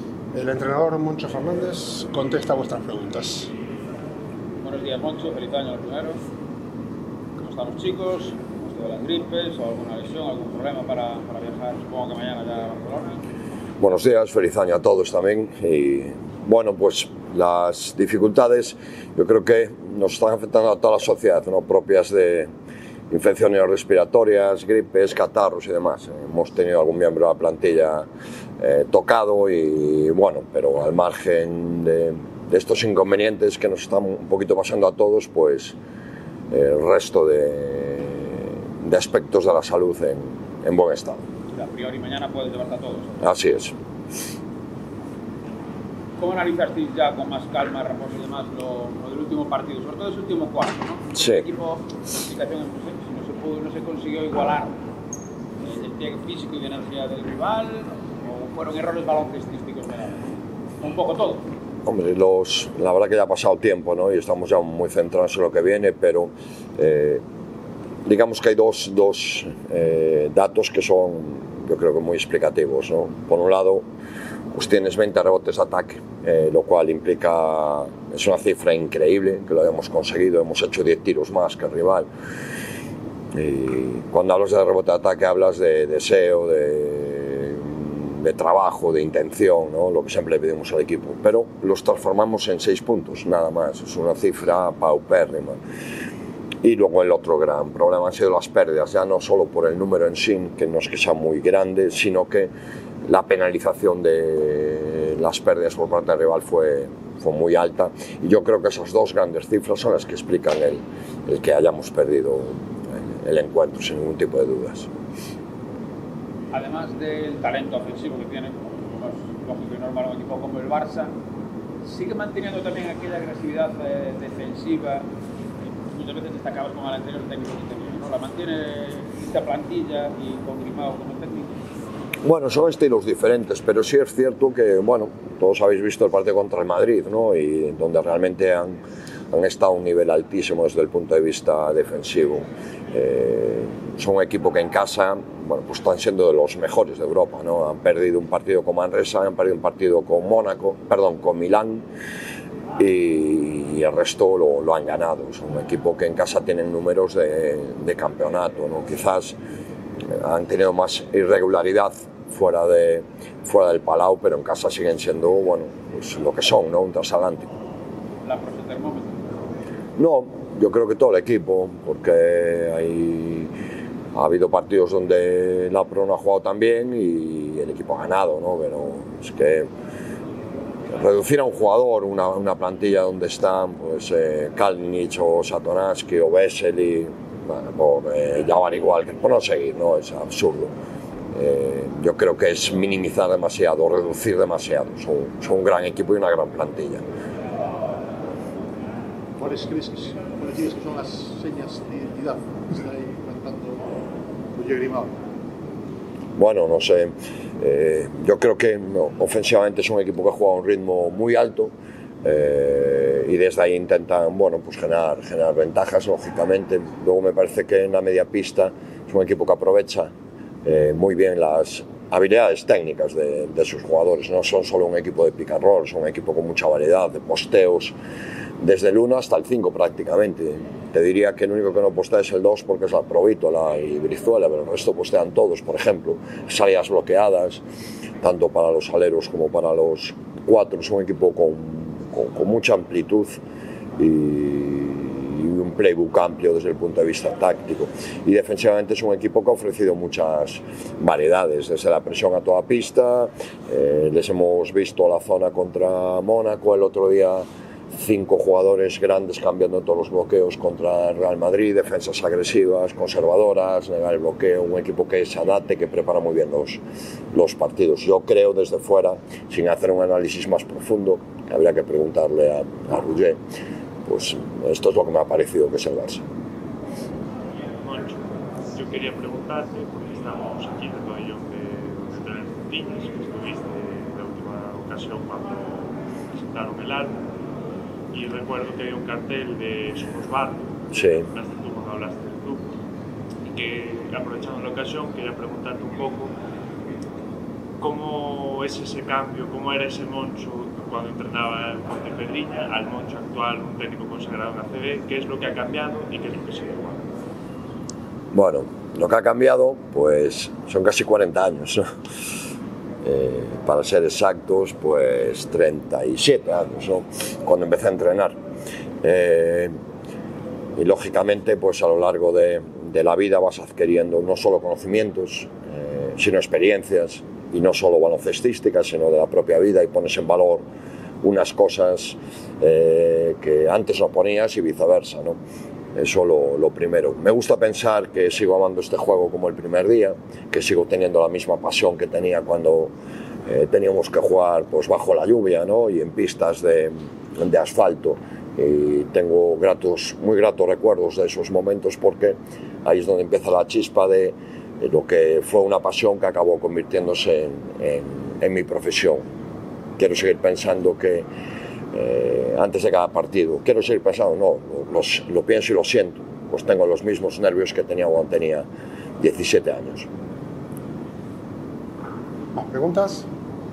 El entrenador Moncho Fernández contesta vuestras preguntas. Buenos días, Moncho. Feliz año primero. ¿Cómo están los chicos? ¿Cómo están las gripes o alguna lesión, algún problema para, para viajar? Supongo que mañana ya a Barcelona. Buenos días, feliz año a todos también. Y bueno, pues las dificultades yo creo que nos están afectando a toda la sociedad, ¿no? propias de infecciones respiratorias, gripes, catarros y demás. Hemos tenido algún miembro de la plantilla eh, tocado y bueno, pero al margen de, de, estos inconvenientes que nos están un poquito pasando a todos, pues el resto de, de aspectos de la salud en, en buen estado. A priori mañana puedes llevarte a todos. Así es. ¿Cómo analizasteis ya con más calma, reposo y demás lo, lo, del último partido? Sobre todo ese último cuarto, ¿no? Sí. El equipo, explicación, no se, pudo, no se consiguió igualar el despliegue físico y de energía del rival, o fueron errores baloncestísticos de un poco todo. Hombre, los, la verdad que ya ha pasado tiempo ¿no? y estamos ya muy centrados en lo que viene, pero eh, digamos que hay dos, dos eh, datos que son, yo creo que muy explicativos. ¿no? Por un lado, pues tienes 20 rebotes de ataque, eh, lo cual implica, es una cifra increíble, que lo hemos conseguido, hemos hecho 10 tiros más que el rival. Y cuando hablas de rebote de ataque hablas de deseo, de, de trabajo, de intención, ¿no? lo que siempre le pedimos al equipo. Pero los transformamos en 6 puntos, nada más, es una cifra paupérrima. Y luego el otro gran problema han sido las pérdidas, ya no solo por el número en sí, que no es que sea muy grande, sino que la penalización de las pérdidas por parte del rival fue, fue muy alta. Y yo creo que esas dos grandes cifras son las que explican el, el que hayamos perdido el encuentro, sin ningún tipo de dudas. Además del talento ofensivo que tiene, como es lógico y normal un equipo como el Barça, sigue manteniendo también aquella agresividad eh, defensiva muchas veces destacabas con el anterior técnico que tenía, ¿no? La mantiene esta plantilla y con Grimao como técnico. Bueno, son estilos diferentes, pero sí es cierto que, bueno, todos habéis visto el partido contra el Madrid, ¿no? Y donde realmente han, han estado a un nivel altísimo desde el punto de vista defensivo. Eh, son un equipo que en casa, bueno, pues están siendo de los mejores de Europa, ¿no? Han perdido un partido con Manresa, han perdido un partido con Mónaco, perdón, con Milán y, y el resto lo, lo, han ganado. Es un equipo que en casa tienen números de, de campeonato, ¿no? Quizás han tenido más irregularidad fuera, de, fuera del Palau, pero en casa siguen siendo bueno, pues lo que son, ¿no? un transatlántico. ¿La profe termómetro? No, yo creo que todo el equipo, porque hay, ha habido partidos donde la Pro no ha jugado tan bien y el equipo ha ganado, ¿no? pero es que reducir a un jugador una, una plantilla donde están pues, eh, Kalinic o Satonaski o Vesely, bueno, por eh, llevar igual, que por no seguir, ¿no? es absurdo. Eh, yo creo que es minimizar demasiado, reducir demasiado. Son, son, un gran equipo y una gran plantilla. ¿Cuáles crees que, son las señas de identidad que está ahí Grimao? Bueno, no sé. Eh, yo creo que no, ofensivamente es un equipo que juega a un ritmo muy alto. Eh, y desde ahí intentan bueno, pues generar, generar ventajas, lógicamente. Luego me parece que en la media pista es un equipo que aprovecha eh, muy bien las habilidades técnicas de, sus jugadores. No son solo un equipo de pick and son un equipo con mucha variedad de posteos, desde el 1 hasta el 5 prácticamente. Te diría que el único que no postea es el 2 porque es la Provítola y Brizuela, pero el resto postean todos, por ejemplo. Salidas bloqueadas, tanto para los aleros como para los cuatro. Es un equipo con, mucha amplitud playbook amplio desde el punto de vista táctico. Y defensivamente es un equipo que ha ofrecido muchas variedades, desde la presión a toda pista, eh, les hemos visto la zona contra Mónaco el otro día cinco jugadores grandes cambiando todos los bloqueos contra Real Madrid, defensas agresivas, conservadoras, negar el bloqueo, un equipo que se adapte, que prepara muy bien los, los partidos. Yo creo desde fuera, sin hacer un análisis más profundo, habría que preguntarle a, a pues esto es lo que me ha parecido que es el Barça. Moncho, yo quería preguntarte, porque estamos aquí en el pabellón de, de Argentinas, que estuviste en la última ocasión cuando presentaron el álbum, y recuerdo que había un cartel de Somos Barrio, sí. hablaste tú cuando hablaste del grupo, que aprovechando la ocasión quería preguntarte un poco cómo es ese cambio, cómo era ese Moncho cuando entrenaba en Pontevedriña al Moncho actual, un técnico consagrado en ACB, qué es lo que ha cambiado y qué es lo que sigue igual. Bueno, lo que ha cambiado, pues son casi 40 años, ¿no? Eh, para ser exactos, pues 37 años, ¿no? Cuando empecé a entrenar. Eh, y lógicamente, pues a lo largo de, de, la vida vas adquiriendo no solo conocimientos, eh, sino experiencias, y no solo baloncestísticas, sino de la propia vida, y pones en valor unas cosas eh, que antes no ponías y viceversa, ¿no? Eso lo, lo, primero. Me gusta pensar que sigo amando este juego como el primer día, que sigo teniendo la misma pasión que tenía cuando eh, teníamos que jugar pues, bajo la lluvia ¿no? y en pistas de, de asfalto. Y tengo gratos, muy gratos recuerdos de esos momentos porque ahí es donde empieza la chispa de lo que fue una pasión que acabó convirtiéndose en, en, en mi profesión. Quiero seguir pensando que eh, antes de cada partido. Quiero seguir pensando, no, los, lo pienso y lo siento, pues tengo los mismos nervios que tenía cuando tenía 17 años. ¿Más preguntas?